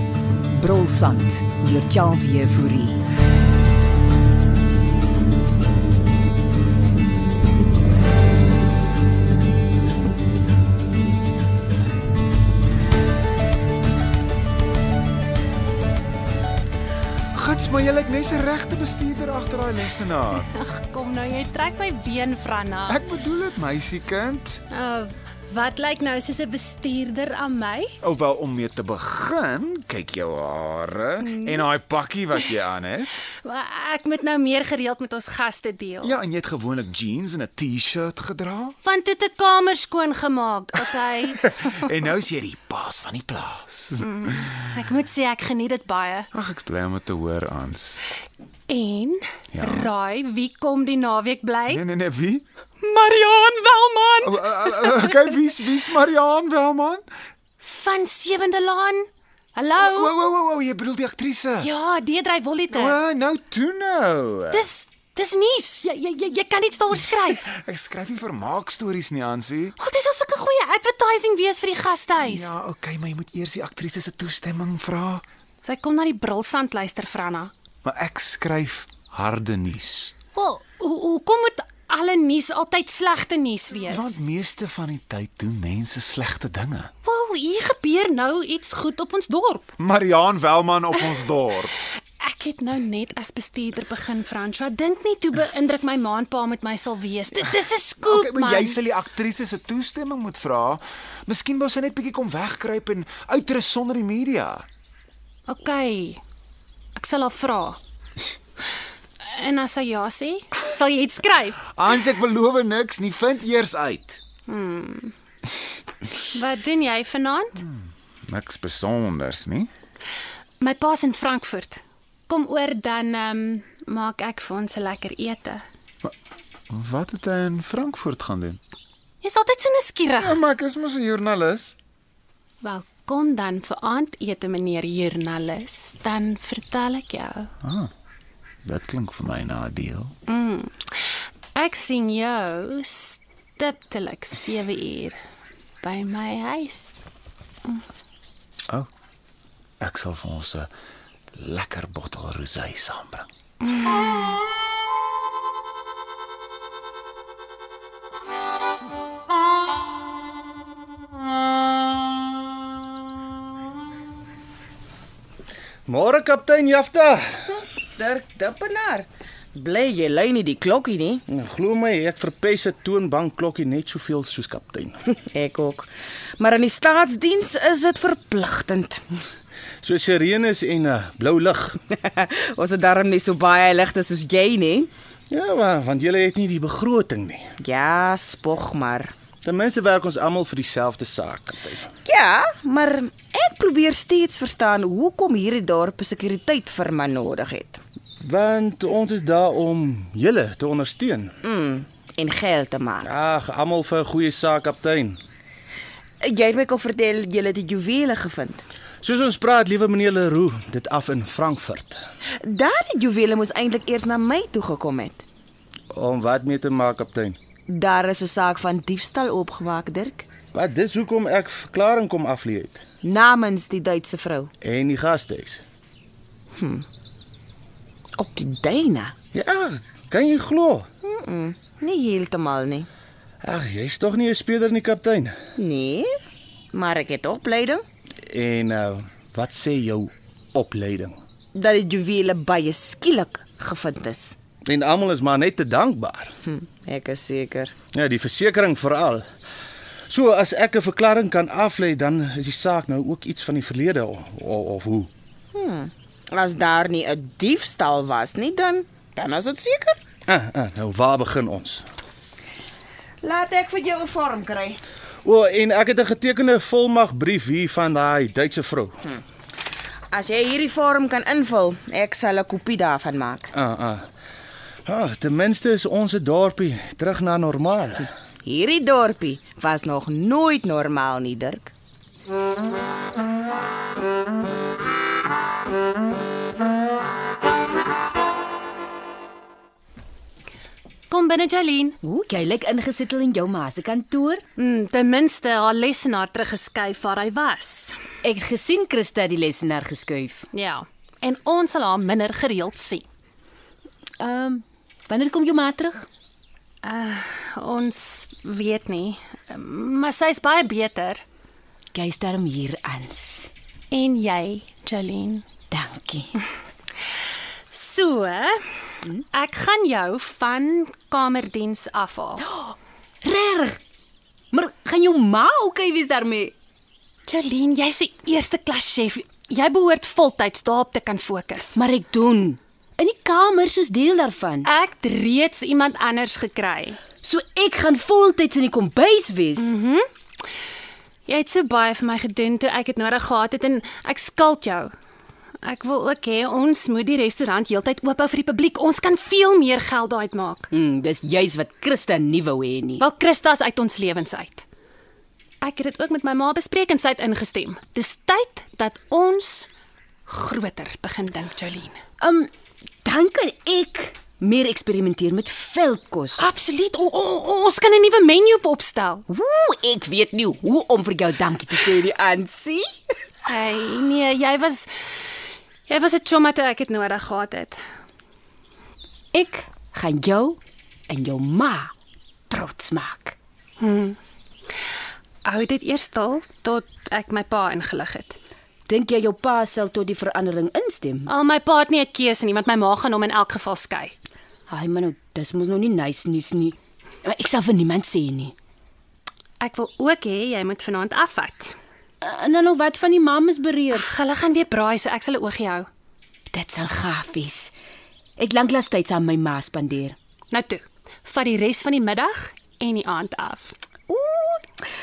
Brolsand deur Charles Jefouri. Gits, maar jy lyk net 'n regte bestuurder agter daai lesenaar. Ag kom nou, jy trek my been Franna. Ek bedoel dit, meisiekind. Uh, wat lyk nou soos 'n bestuurder aan my? Alhoewel Oh, om mee te begin, kyk jou hare en daai pakkie wat jy aan het. Maar Ek moet nou meer gereeld met ons gaste deel. Ja, en jy het gewoonlik jeans en 'n T-shirt gedra Want dit 'n kamer skoon gemaak. Okay. en nou is jy die baas van die plaas. ek moet sê ek geniet dit baie. Ag, ek's bly om dit te hoor aans. En Ja. ja. raai wie kom die naweek bly? Nee nee nee, wie? Marian Welman O, o, o, Okay, wie's wie's Marian Welman? van Sewende Laan. O, Hallo. o, o, o, jy bedoel die aktrise. Ja, Deedrey Wolliter. O, nou toe nou. Dis dis nuus. Jy jy jy- jy kan iets daaroor skryf. Ek skryf nie vermaak stories nie, Ansie. God, dit sal sulke goeie advertising wees vir die gastehuis. Ja, okay, maar jy moet eers die aktrise se toestemming vra. Sy kom na die brilsand luister, Franna. Maar ek skryf harde nuus. Wel, hoe hoe kom dit alle nuus altyd slegte nuus wees? Want meeste van die tyd doen mense slegte dinge. wel, hier gebeur nou iets goed op ons dorp. Marian Welman op ons dorp. Ek het nou net as bestuurder begin, François. Dink nie toe beïndruk my ma en pa met my sal wees. Dit dis 'n skoop, Okay, man. maar jy sal die aktrise se toestemming moet vra. Miskien wou sy net bietjie kom wegkruip en uitrus sonder die media. Okay. Ek sal haar vra. En as sy ja sê, sal jy iets skryf. Hans, ek beloof niks nie. Vind eers uit. Wat doen jy vanaand? Niks besonders nie. My pa's in Frankfurt. Kom oor dan ehm um, maak ek vir ons 'n lekker ete. Wat het hy in Frankfurt gaan doen? Ja, Jy's altyd so nuuskierig. maar ek is mos 'n joernalis. Welkom dan vir aandete meneer joernalis. Dan vertel ek jou. Dit klink vir my na 'n deal. Ek sien jou stiptelik 7 uur by my huis. Ek sal vir ons 'n lekker bottel rosé saambring. Môre kaptein Jafta. Dirk Dippenaar. Bly jy lei nie die klokkie nie. Nou, Glo my, ek verpes 'n toonbank klokkie net soveel soos kaptein. Ek ook. Maar in die staatsdiens is dit verpligtend. So sirenes en 'n uh, blou lig. Ons het darm nie so baie ligte soos jy nie. Ja, maar, want julle het nie die begroting nie. Ja, spog maar. Ten minste werk ons almal vir dieselfde saak, kaptein. Ja, maar ek probeer steeds verstaan hoekom hierdie dorp sekuriteit vir my nodig het. Want ons is daar om julle te ondersteun. Mm, en geld te maak. Ag, almal vir 'n goeie saak, kaptein. Jy het my al vertel jy het die juwele gevind. Soos ons praat, liewe meneer Leroux, dit af in Frankfurt. Daardie juwele moes eintlik eers na my toe gekom het. Om wat mee te maak, kaptein? Daar is 'n saak van diefstal oopgemaak, Dirk, Wat dis hoekom ek verklaring kom aflê het namens die Duitse vrou. en die gastehuis. Op die Dyna? Ja, kan jy glo? Nie heeltemal nie. Ag, jy's tog nie 'n speler nie, kaptein. Nee, maar ek het opleiding En uh, wat sê jou opleiding? dat die juwele baie skielik gevind is. En almal is maar net te dankbaar. Hm, ek is seker. Ja, die versekering veral. So as ek 'n verklaring kan aflê, dan is die saak nou ook iets van die verlede of, of hoe. Hm, As daar nie 'n diefstal was nie, dan dan is dit seker. Ah, ah, nou waar begin ons? Laat ek vir jou 'n vorm kry. O, en ek het 'n getekende volmagbrief hier van daai Duitse vrou. As jy hierdie vorm kan invul, ek sal 'n kopie daarvan maak. Ah, ah. Ah, ten minste is ons dorpie terug na normaal. Hierdie dorpie was nog nooit normaal nie, Dirk. Kom binne Jaline. Hoe jy lyk ingesetel in jou ma se kantoor? Mm, ten minste haar lesenaar teruggeskuif waar hy was. Ek het gesien Christa het die lesenaar geskuif. Ja. En ons sal haar minder gereeld sien. Ehm, wanneer kom jou ma terug? Ons weet nie, maar sy's baie beter. Jy's darm hier ans. En jy, Jaline. Dankie. So, ek gaan jou van kamerdiens afhaal. Reg. Maar gaan jou ma okay wees daarmee? Jaline, jy's 'n eerste klas chef. Jy behoort voltyds daarop te kan fokus. Maar ek doen. In die kamers is deel daarvan. Ek het reeds iemand anders gekry. So ek gaan voltyds in die kombuis wees. Mm. Jy het so baie vir my gedoen toe ek dit nodig gehad het en ek skuld jou. Ek wil ook hê ons moet die restaurant heeltyd oop hou vir die publiek. Ons kan veel meer geld daai maak. Mm, dis juis wat Christa nie wou hê nie. Wel Christus uit ons lewens uit. Ek het dit ook met my ma bespreek en sy het ingestem. Dis tyd dat ons groter begin dink, Jolene. Um dan kan ek meer eksperimenteer met veldkos. Absoluut. O, o, o, ons kan 'n nuwe menu op- opstel. Ooh, ek weet nie hoe om vir jou dankie te sê nie, Ansie. Hey, nee, jy was jy was 'n chomma toe ek dit nodig gehad het. Ek gaan jou en jou ma trots maak. Hou dit eers stil tot ek my pa ingelig het. Dink jy jou pa sal tot die verandering instem? Al my pa het nie 'n keuse nie, want my ma gaan hom in elk geval skei. Ai man, nou, dis mos nog nie nice nuus nie. Maar ek sal vir niemand sê nie. Ek wil ook hê jy moet vanaand afvat. En dan nou wat van die mammas bereer? Hulle gaan weer braai, so ek sal 'n oogie hou. Dit sal gaaf wees. Ek lanklaas tyd saam met my ma spandeer. Nou toe. Vat die res van die middag en die aand af. Ooh.